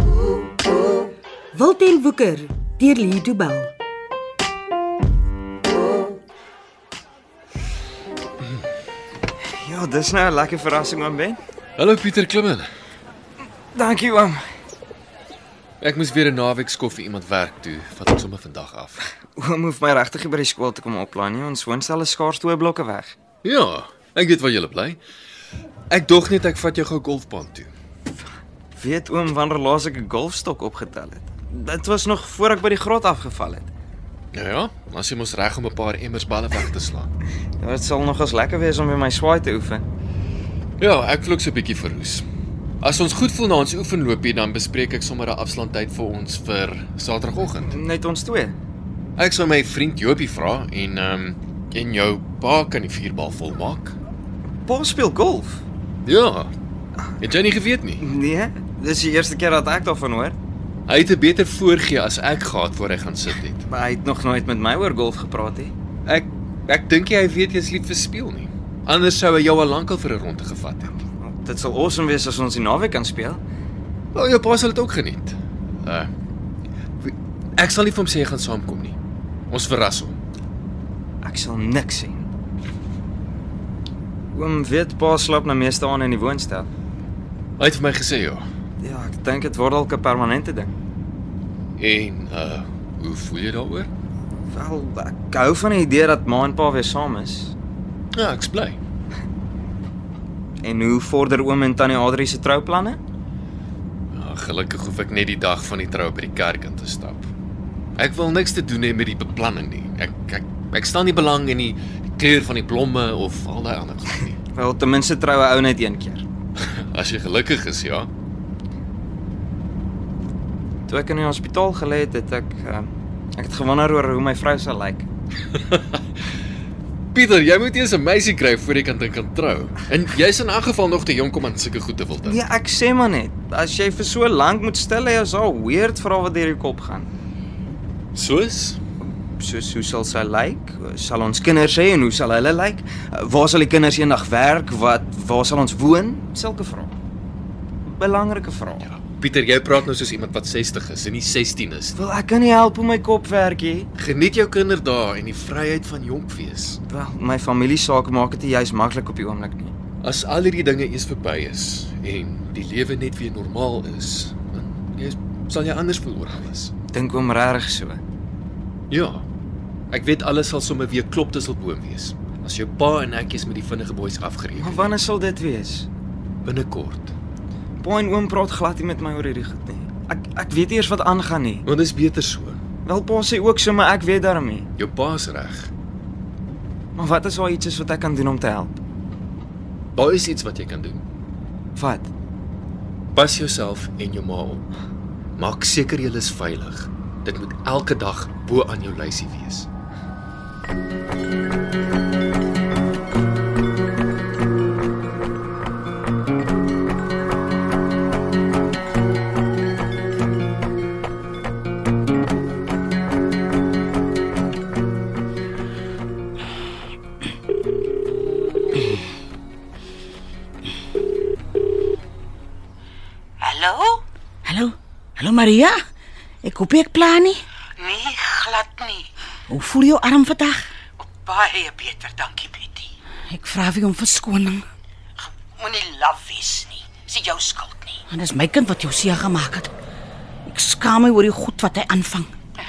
Wilten Woeker deur Lee Du Bell. Ja, dis nou 'n lekker verrassing oom Ben. Hallo Pieter Klimmen. Dankie oom. Ek moes weer 'n naweek skof vir iemand werk toe, vat ons sommer vandag af. Oom hoef my regtig nie by die skool te kom oplaai nie. Ons woonstel is skaars twee blokke weg. Ja, ek weet waar jy bly. Ek dog net ek vat jou gou golfbaan toe. Weet oom wanneer laas ek 'n golfstok opgetel het? Dit was nog voor ek by die grot afgeval het. Ja ja, as jy mos reg om 'n paar emmers balle weg te slaan. Ja, Dit sal nogals lekker wees om weer my swaai te oefen. Ja, ek vloek so 'n bietjie verroes. As ons goed voel na ons oefenloopie, dan bespreek ek sommer 'n afslaandtyd vir ons vir Saterdagoggend. Net ons twee. Ek sal my vriend Jopie vra en ehm um, en jou pa kan die vierbal volmaak. Pa speel golf. Ja. Het jy nie geweet nie? Nee, dis die eerste keer dat ek daarvan hoor. Hy het 'n beter voorgee as ek gehad voor hy gaan sit het. Maar hy het nog nooit met my oor golf gepraat nie. Ek ek dink nie hy weet jy's lief vir speel nie. Anders sou hy jou al lankal vir 'n ronde gevat het. Dit sal awesome wees as ons die naweek kan speel. Wel, Nou, jou pa sal dit ook geniet. Uh wie- ek sal nie vir hom sê hy gaan saamkom nie. Ons verras hom. Ek sal niks sien. Oom weet pa slaap na meeste aan in die woonstel. Hy het vir my gesê ja. Ja, ek dink dit word dalk 'n permanente ding. En uh hoe voel jy daaroor? Wel, ek hou van die idee dat ma en pa weer saam is. Ja, ek's bly. En hoe vorder oom en tannie Adri se trouplanne? Ja, gelukkig hoef ek net die dag van die trou by die kerk in te stap. Ek wil niks te doen hê met die beplanning nie. Ek ek ek staan nie belang in die, die kleur van die blomme of al daai ander goed nie. Wel, ten minste trou 'n ou net een keer. As jy gelukkig is, ja. Toe ek in die hospitaal gelê het, het ek uh, ek het gewonder oor hoe my vrou sal lyk. Pieter, jy moet eers 'n meisie kry voor jy kan dink aan trou. En jy's in elk geval nog te jonk om aan sulke goed te wil dink. Nee, ek sê maar net, as jy vir so lank moet stil lê, is al weird vir al wat deur jou kop gaan. Soos soos hoe sal sy lyk? Sal ons kinders hê en hoe sal hulle lyk? Uh, Waar sal die kinders eendag werk? Wat waar sal ons woon? Sulke vrae. Belangrike vrae. Ja. Pieter, jy praat nou soos iemand wat 60 is en nie 16 is. nie. Wel, ek kan nie help om my kop werk hier. Geniet jou kinderdae en die vryheid van jonk wees. Wel, my familie sake maak dit nie juis maklik op die oomblik nie. As al hierdie dinge eers verby is en die lewe net weer normaal is, dan jy sal jy anders voel oor alles. Dink hom regtig so. Ja. Ek weet alles sal sommer weer klop tusselboom wees. As jou pa en ek is met die vinnige boeis Maar afgereek. wanneer sal dit wees? Binnekort. Pa en oom praat glad nie met my oor hierdie goed nie. Ek ek weet nie eers wat aangaan nie. Want dit is beter so. Wel, pa sê ook so, maar ek weet daarom nie. Jou pa's reg. Maar wat as daar iets is wat ek kan doen om te help? Daar is iets wat jy kan doen. Wat? Pas jouself en jou ma op. Maak seker jy is veilig. Dit moet elke dag bo aan jou lysie wees. Hallo? Hallo. Hallo Maria. Ek koop ek plan nie. Nee, glad nie. Hoe voel jou arm vandag? Baie beter, dankie Betty. Ek vra vir jou om verskoning. Ge- Moenie laf wees nie. Dis jou skuld nie. Want dis my kind wat jou seer gemaak het. Ek skaam my oor die goed wat hy aanvang.